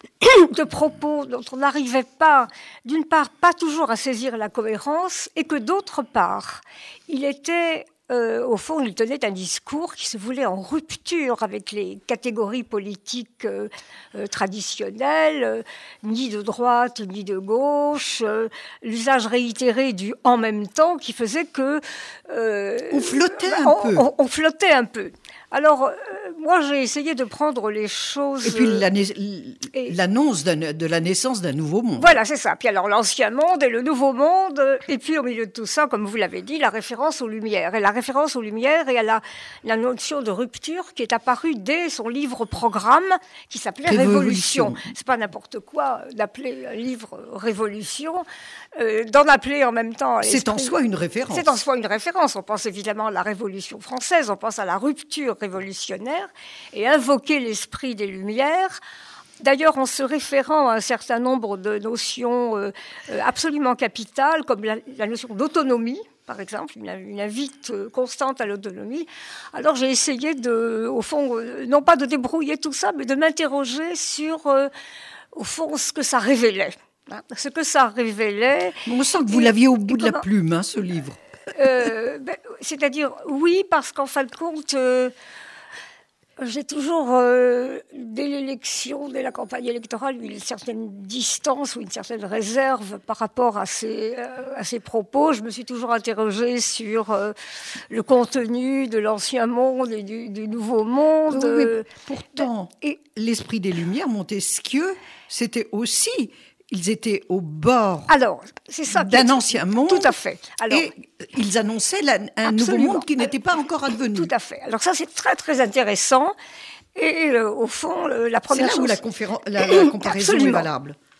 de propos dont on n'arrivait pas, d'une part, pas toujours à saisir la cohérence, et que d'autre part, il était euh, au fond, il tenait un discours qui se voulait en rupture avec les catégories politiques euh, euh, traditionnelles, ni de droite ni de gauche, l'usage réitéré du en même temps qui faisait que on flottait un peu. on flottait un peu. Alors, euh, moi, j'ai essayé de prendre les choses. Et puis euh, l'annonce de la naissance d'un nouveau monde. Voilà, c'est ça. Puis alors, l'ancien monde et le nouveau monde. Et puis, au milieu de tout ça, comme vous l'avez dit, la référence aux Lumières. Et la référence aux Lumières et à la, la notion de rupture qui est apparue dès son livre programme qui s'appelait Révolution. Révolution. C'est pas n'importe quoi d'appeler un livre Révolution. Euh, d'en appeler en même temps. C'est en soi une référence. C'est en soi une référence. On pense évidemment à la Révolution française, on pense à la rupture révolutionnaire et invoquer l'esprit des Lumières. D'ailleurs, en se référant à un certain nombre de notions euh, euh, absolument capitales, comme la, notion d'autonomie, par exemple, une, une invite constante à l'autonomie. Alors j'ai essayé de, au fond, non pas de débrouiller tout ça, mais de m'interroger sur, au fond, ce que ça révélait. Hein, ce que ça révélait. On sent que vous l'aviez au bout de la plume, hein, ce livre. Euh, ben, c'est-à-dire, oui, parce qu'en fin de compte, euh, j'ai toujours, euh, dès l'élection, dès la campagne électorale, eu une certaine distance ou une certaine réserve par rapport à ces, à ces propos. Je me suis toujours interrogée sur le contenu de l'ancien monde et du, nouveau monde. pourtant, et l'esprit des Lumières, Montesquieu, c'était aussi ils étaient au bord Alors, c'est ça, d'un ancien monde. Tout à fait. Alors, et ils annonçaient un nouveau monde qui n'était pas encore advenu. Tout à fait. Alors ça, c'est très très intéressant. Et euh, au fond, la première chose... où la, la, comparaison est valable.